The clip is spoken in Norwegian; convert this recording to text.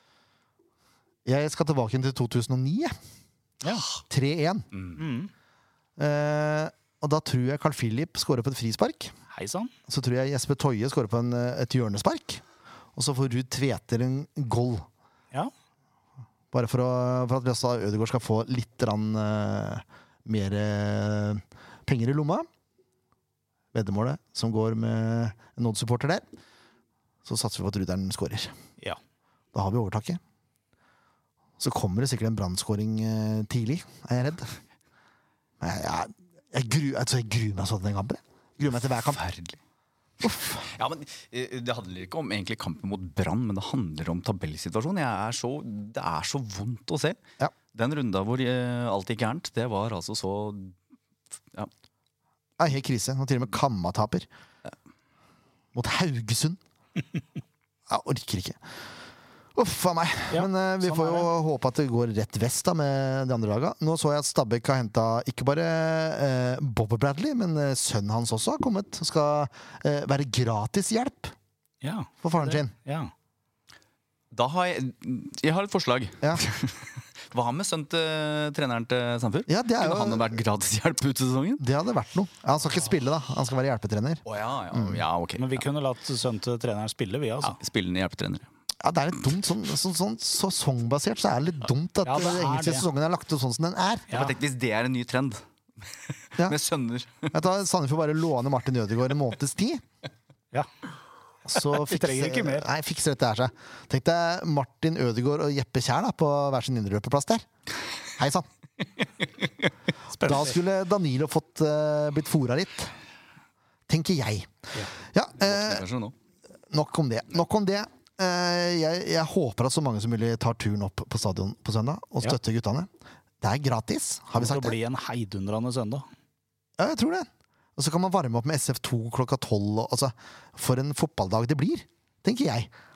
Jeg skal tilbake til 2009. jeg. Ja. 3-1. Mm. Eh, og da tror jeg Carl Philip scorer på et frispark. Hei sann. Så tror jeg Jesper Toje scorer på en, eh, et hjørnespark. Og så får Ruud Tveter en goal. Ja. Bare for, å, for at Bjøsta Ødegaard skal få litt grann, eh, mer eh, penger i lomma. Veddemålet som går med en Odd-supporter der. Så satser vi på at Ruderen skårer. Ja. Da har vi overtaket. Så kommer det sikkert en brannskåring eh, tidlig, er jeg redd. Men Jeg, jeg, jeg, gru, altså, jeg gruer meg sånn til den kampen. jeg. Gruer meg til hver kamp. Forferdelig. Ja, men eh, Det handler ikke om egentlig kampen mot Brann, men det handler om tabellsituasjonen. Jeg er så, det er så vondt å se. Ja. Den runda hvor eh, alt gikk gærent, det var altså så ja, Det er helt krise. Og til og med Kamma taper. Mot Haugesund. Jeg orker ikke. Uff a meg. Ja, Men eh, vi sånn får er jo håpe at det går rett vest da med de andre laga. Nå så jeg at Stabæk har henta ikke bare eh, Bobby Bradley, men eh, sønnen hans også har kommet. Skal eh, være gratis hjelp Ja. for faren sin. ja. Da har jeg Jeg har et forslag. Ja. Hva med sønnen til treneren til Sandefjord? Ja, det er Kunne jo- han vært gradishjelp ut sesongen? Det hadde vært noe. Ja, han skal ikke spille, da. Han skal være hjelpetrener. Å ja, ja, Mm. ja, ok. Men vi kunne latt sønnen til treneren spille, vi, Ja, altså. spillende hjelpetrenere. Ja, det er litt dumt, sånn, sånn, sånn Sesongbasert så er det litt dumt at Ja, det eh, den er engelske det. sesongen er lagt ut sånn som den er. Jeg bare tenkte, Hvis det er en ny trend Ja. med sønner Jeg tar Sandefjord bare låne Martin Ødegaard en måneds tid. Ja. Så Vi trenger ikke mer. Nei, fikser dette her seg. Tenk deg Martin Ødegaard og Jeppe Kjær da, på hver sin indreløperplass der. Hei sann. Da skulle Danilo fått eh, blitt fora litt. Tenker jeg. Ja, eh, Kanskje nå. Nok om det. Nok om det. Eh, Jeg, jeg håper at så mange som mulig tar turen opp på stadion på søndag og Ja. støtter guttene. Det er gratis, har vi Det sagt det? blir en heidundrende søndag. Ja, jeg tror det. Og så kan man varme opp med SF2 klokka tolv. Altså, for en fotballdag det blir, tenker jeg.